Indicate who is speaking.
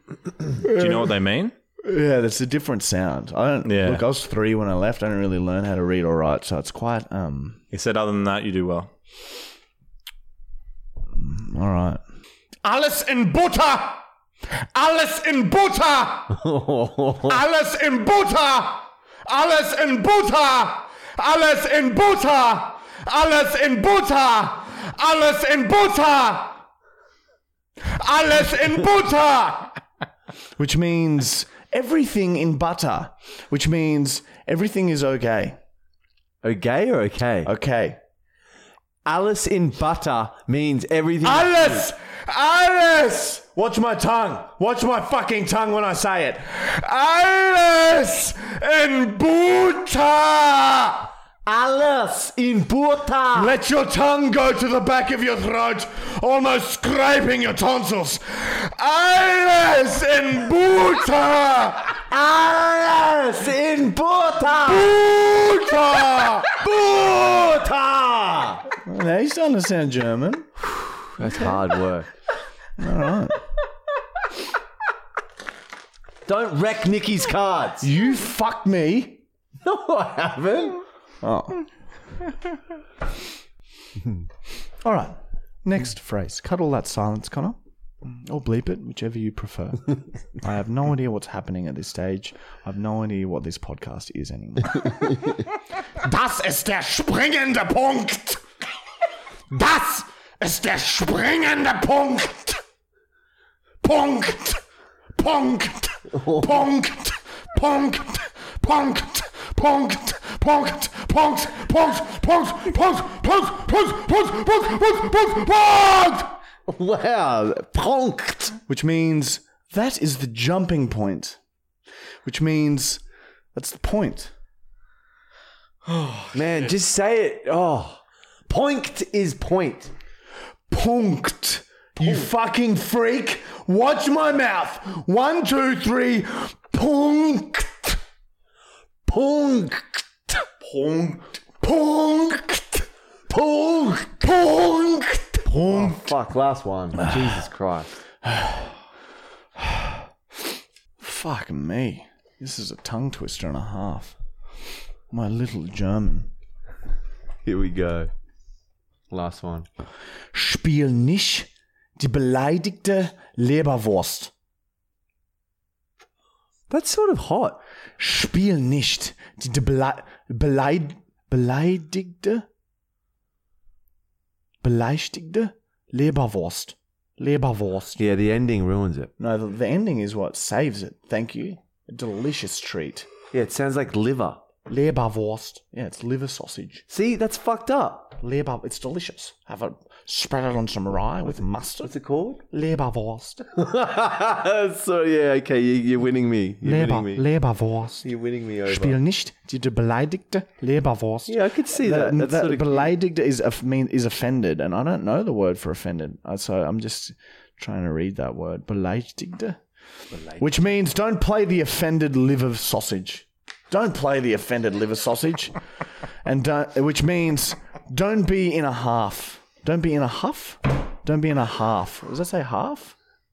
Speaker 1: Do you know what they mean?
Speaker 2: Yeah, that's a different sound. I don't.
Speaker 1: Yeah.
Speaker 2: Look, I was three when I left. I didn't really learn how to read or write, so it's quite um
Speaker 1: He said, other than that, you do well.
Speaker 2: All right. Alles in Butter! Alles in Butter! Alles in Butter! Alles in Butter! Alles in Butter! Alles in Butter! Alles in Butter! Alles in Butter! Which means everything in butter, which means everything is okay.
Speaker 3: Okay or okay?
Speaker 2: Okay.
Speaker 3: Alice in butter means everything.
Speaker 2: Alles! Alles! Watch my tongue. Watch my fucking tongue when I say it. Alles in Buta!
Speaker 3: Alice in butter.
Speaker 2: Let your tongue go to the back of your throat, almost scraping your tonsils. Alles in Buta!
Speaker 3: Alice in butter.
Speaker 2: Buta!
Speaker 3: Butter.
Speaker 2: Now he's starting to sound German.
Speaker 3: That's hard work. All right. Don't wreck Nikki's cards.
Speaker 2: You fuck me.
Speaker 3: No, I haven't.
Speaker 2: All right. Next phrase. Cut all that silence, Connor. Mm, Or bleep it, whichever you prefer. I have no idea what's happening at this stage. I have no idea what this podcast is anymore. das ist der springende Punkt. Das ist der springende Punkt. Punkt. Punkt. Punkt. Punkt. Punkt. Punkt. Punkt. Punkt. Punkt. Punkt. Punkt. Punkt. Punkt. Punkt. Punkt. Punkt. Punkt.
Speaker 3: Wow, pronked.
Speaker 2: Which means that is the jumping point. Which means that's the point.
Speaker 3: Man, just say it. Oh, point is point.
Speaker 2: Punkt. You fucking freak. Watch my mouth. One, two, three. Punkt.
Speaker 3: Punkt.
Speaker 2: Punkt. Punkt. Punkt. Punkt. Punkt.
Speaker 3: Fuck, last one. Jesus Christ.
Speaker 2: Fuck me. This is a tongue twister and a half. My little German.
Speaker 3: Here we go. Last one.
Speaker 2: Spiel nicht die beleidigte Leberwurst.
Speaker 3: That's sort of hot.
Speaker 2: Spiel nicht die de belei belei beleidigte beleidigte Leberwurst. Leberwurst.
Speaker 3: Yeah, the ending ruins it.
Speaker 2: No, the, the ending is what saves it. Thank you. A delicious treat.
Speaker 3: Yeah, it sounds like liver.
Speaker 2: Leberwurst. Yeah, it's liver sausage.
Speaker 3: See, that's fucked up.
Speaker 2: Leber, it's delicious. Have a spread it on some rye with mustard.
Speaker 3: What's it called?
Speaker 2: Leberwurst.
Speaker 3: so yeah, okay, you, you're winning me. You're
Speaker 2: Leber,
Speaker 3: winning me.
Speaker 2: Leberwurst.
Speaker 3: You're winning me over.
Speaker 2: Spiel nicht die de beleidigte Leberwurst.
Speaker 3: Yeah, I could see that.
Speaker 2: that,
Speaker 3: That's
Speaker 2: that
Speaker 3: sort of
Speaker 2: beleidiged is of- mean is offended, and I don't know the word for offended, Uh, so I'm just trying to read that word beleidigte, which means don't play the offended liver sausage. Don't play the offended liver sausage, and don't, which means don't be in a half. Don't be in a huff. Don't be in a half. Does that say half?